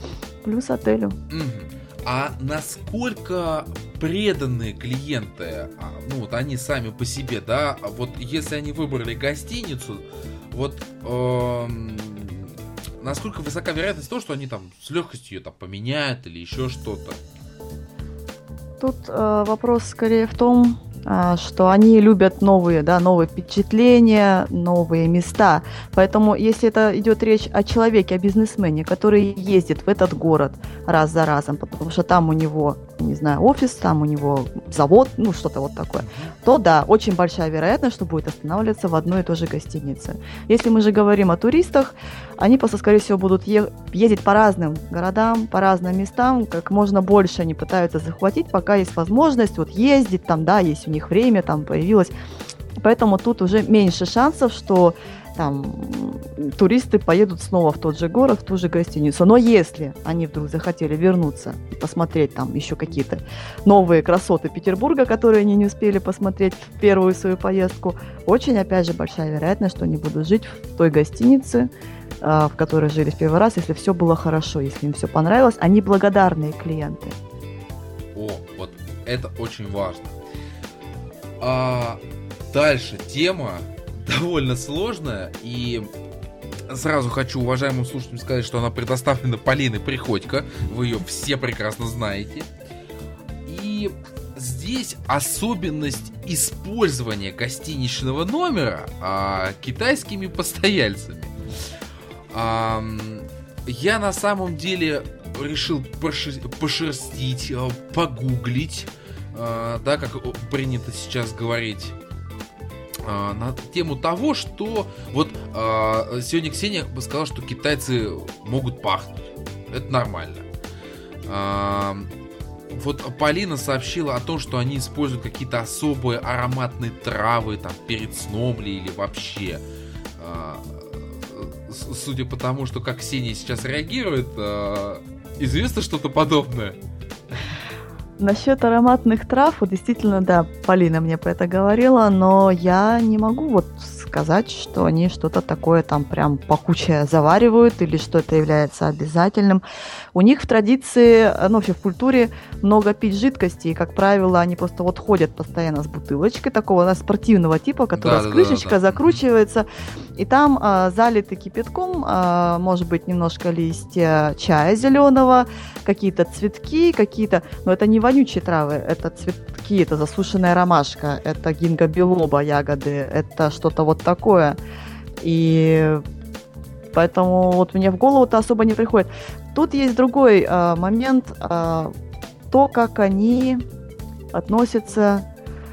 плюс отелю. А насколько преданные клиенты, а, ну вот они сами по себе, да, а вот если они выбрали гостиницу, вот э, насколько высока вероятность того, что они там с легкостью ее там поменяют или еще что-то? Тут э, вопрос скорее в том, а, что они любят новые, да, новые впечатления, новые места. Поэтому, если это идет речь о человеке, о бизнесмене, который ездит в этот город раз за разом, потому что там у него, не знаю, офис, там у него завод, ну что-то вот такое, то да, очень большая вероятность, что будет останавливаться в одной и той же гостинице. Если мы же говорим о туристах, они просто, скорее всего, будут е- ездить по разным городам, по разным местам, как можно больше они пытаются захватить, пока есть возможность вот ездить там, да, есть у них время там появилось. Поэтому тут уже меньше шансов, что там туристы поедут снова в тот же город, в ту же гостиницу. Но если они вдруг захотели вернуться и посмотреть там еще какие-то новые красоты Петербурга, которые они не успели посмотреть в первую свою поездку, очень, опять же, большая вероятность, что они будут жить в той гостинице, а, в которой жили в первый раз, если все было хорошо, если им все понравилось. Они благодарные клиенты. О, вот это очень важно. А, дальше тема довольно сложная и сразу хочу уважаемым слушателям сказать, что она предоставлена Полиной Приходько. Вы ее все прекрасно знаете. И здесь особенность использования гостиничного номера а, китайскими постояльцами. А, я на самом деле решил пошерстить, а, погуглить, а, да, как принято сейчас говорить а, на тему того, что вот а, сегодня Ксения сказала, что китайцы могут пахнуть. Это нормально. А, вот Полина сообщила о том, что они используют какие-то особые ароматные травы там перед сном ли или вообще. А, судя по тому, что как Ксения сейчас реагирует, а, известно что-то подобное. Насчет ароматных трав, вот действительно, да, Полина мне про это говорила, но я не могу вот сказать, что они что-то такое там прям пахучее заваривают или что это является обязательным. У них в традиции, ну, вообще в культуре много пить жидкости, и, как правило, они просто вот ходят постоянно с бутылочкой такого да, спортивного типа, которая да, с крышечкой да, да, да. закручивается, и там а, залиты кипятком, а, может быть, немножко листья чая зеленого, какие-то цветки, какие-то, но это не вонючие травы, это цветки, это засушенная ромашка, это гинго билоба ягоды, это что-то вот такое. И поэтому вот мне в голову-то особо не приходит. Тут есть другой э, момент, э, то, как они относятся